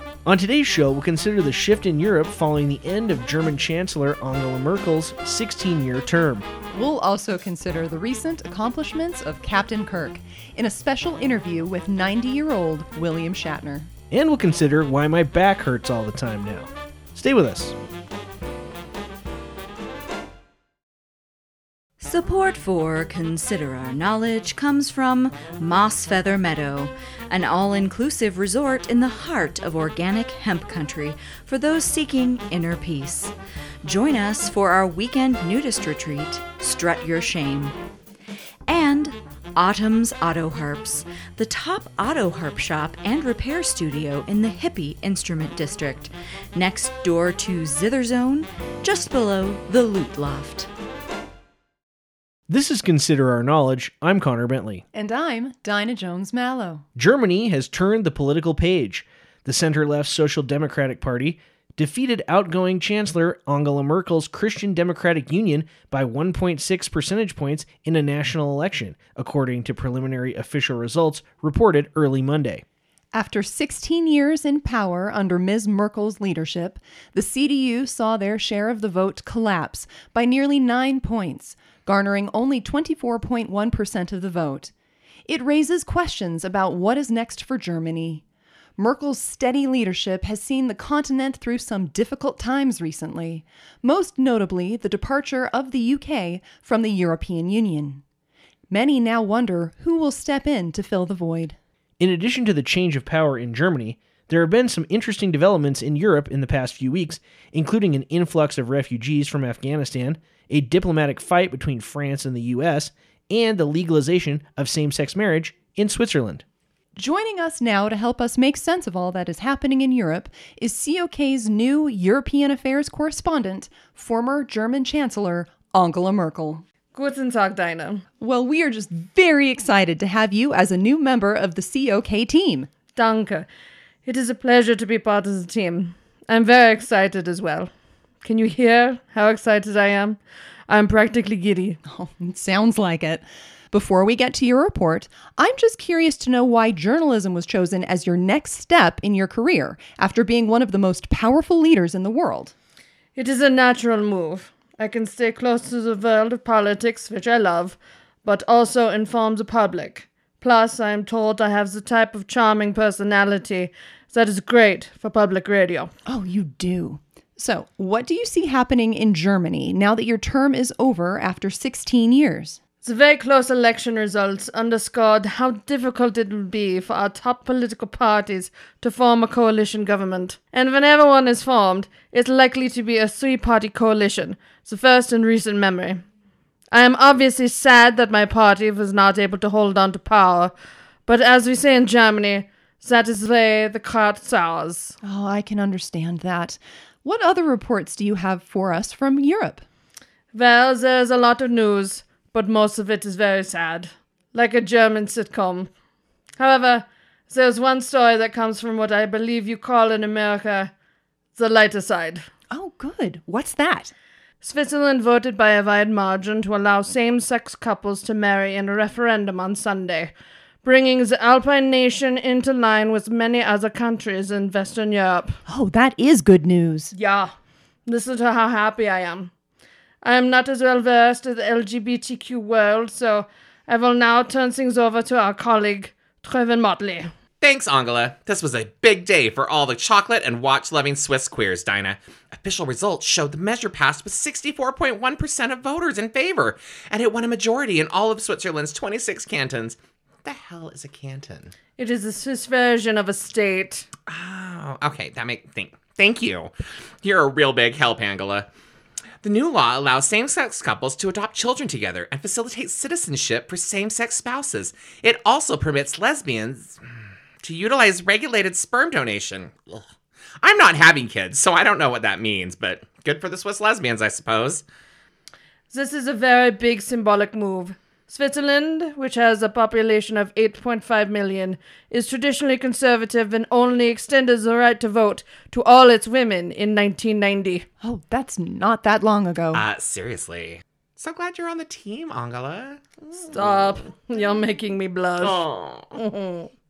On today's show, we'll consider the shift in Europe following the end of German Chancellor Angela Merkel's 16 year term. We'll also consider the recent accomplishments of Captain Kirk in a special interview with 90 year old William Shatner. And we'll consider why my back hurts all the time now. Stay with us. Support for Consider Our Knowledge comes from Moss Feather Meadow, an all inclusive resort in the heart of organic hemp country for those seeking inner peace. Join us for our weekend nudist retreat, Strut Your Shame. And Autumn's Auto Harps, the top auto harp shop and repair studio in the hippie instrument district, next door to Zither Zone, just below the Lute Loft. This is Consider Our Knowledge. I'm Connor Bentley. And I'm Dinah Jones Mallow. Germany has turned the political page. The center left Social Democratic Party defeated outgoing Chancellor Angela Merkel's Christian Democratic Union by 1.6 percentage points in a national election, according to preliminary official results reported early Monday. After 16 years in power under Ms. Merkel's leadership, the CDU saw their share of the vote collapse by nearly nine points, garnering only 24.1% of the vote. It raises questions about what is next for Germany. Merkel's steady leadership has seen the continent through some difficult times recently, most notably the departure of the UK from the European Union. Many now wonder who will step in to fill the void. In addition to the change of power in Germany, there have been some interesting developments in Europe in the past few weeks, including an influx of refugees from Afghanistan, a diplomatic fight between France and the US, and the legalization of same sex marriage in Switzerland. Joining us now to help us make sense of all that is happening in Europe is COK's new European Affairs correspondent, former German Chancellor Angela Merkel. Guten Tag, Dinah. Well, we are just very excited to have you as a new member of the COK team. Danke. It is a pleasure to be part of the team. I'm very excited as well. Can you hear how excited I am? I'm practically giddy. Oh, it sounds like it. Before we get to your report, I'm just curious to know why journalism was chosen as your next step in your career after being one of the most powerful leaders in the world. It is a natural move. I can stay close to the world of politics, which I love, but also inform the public. Plus, I am told I have the type of charming personality that is great for public radio. Oh, you do. So, what do you see happening in Germany now that your term is over after 16 years? The very close election results underscored how difficult it will be for our top political parties to form a coalition government. And whenever one is formed, it's likely to be a three party coalition, the first in recent memory. I am obviously sad that my party was not able to hold on to power, but as we say in Germany, that is the way the cart sours. Oh, I can understand that. What other reports do you have for us from Europe? Well, there's a lot of news, but most of it is very sad, like a German sitcom. However, there's one story that comes from what I believe you call in America the lighter side. Oh, good. What's that? Switzerland voted by a wide margin to allow same sex couples to marry in a referendum on Sunday, bringing the Alpine nation into line with many other countries in Western Europe. Oh, that is good news. Yeah, listen to how happy I am. I am not as well versed in the LGBTQ world, so I will now turn things over to our colleague, Trevin Motley. Thanks, Angela. This was a big day for all the chocolate and watch loving Swiss queers, Dinah. Official results showed the measure passed with 64.1% of voters in favor, and it won a majority in all of Switzerland's 26 cantons. What the hell is a canton? It is a Swiss version of a state. Oh, okay, that make think. Thank you. You're a real big help, Angela. The new law allows same sex couples to adopt children together and facilitates citizenship for same sex spouses. It also permits lesbians to utilize regulated sperm donation. Ugh. I'm not having kids, so I don't know what that means, but good for the Swiss lesbians, I suppose. This is a very big symbolic move. Switzerland, which has a population of 8.5 million, is traditionally conservative and only extended the right to vote to all its women in 1990. Oh, that's not that long ago. Uh, seriously. So glad you're on the team, Angela. Stop. You're making me blush. Oh.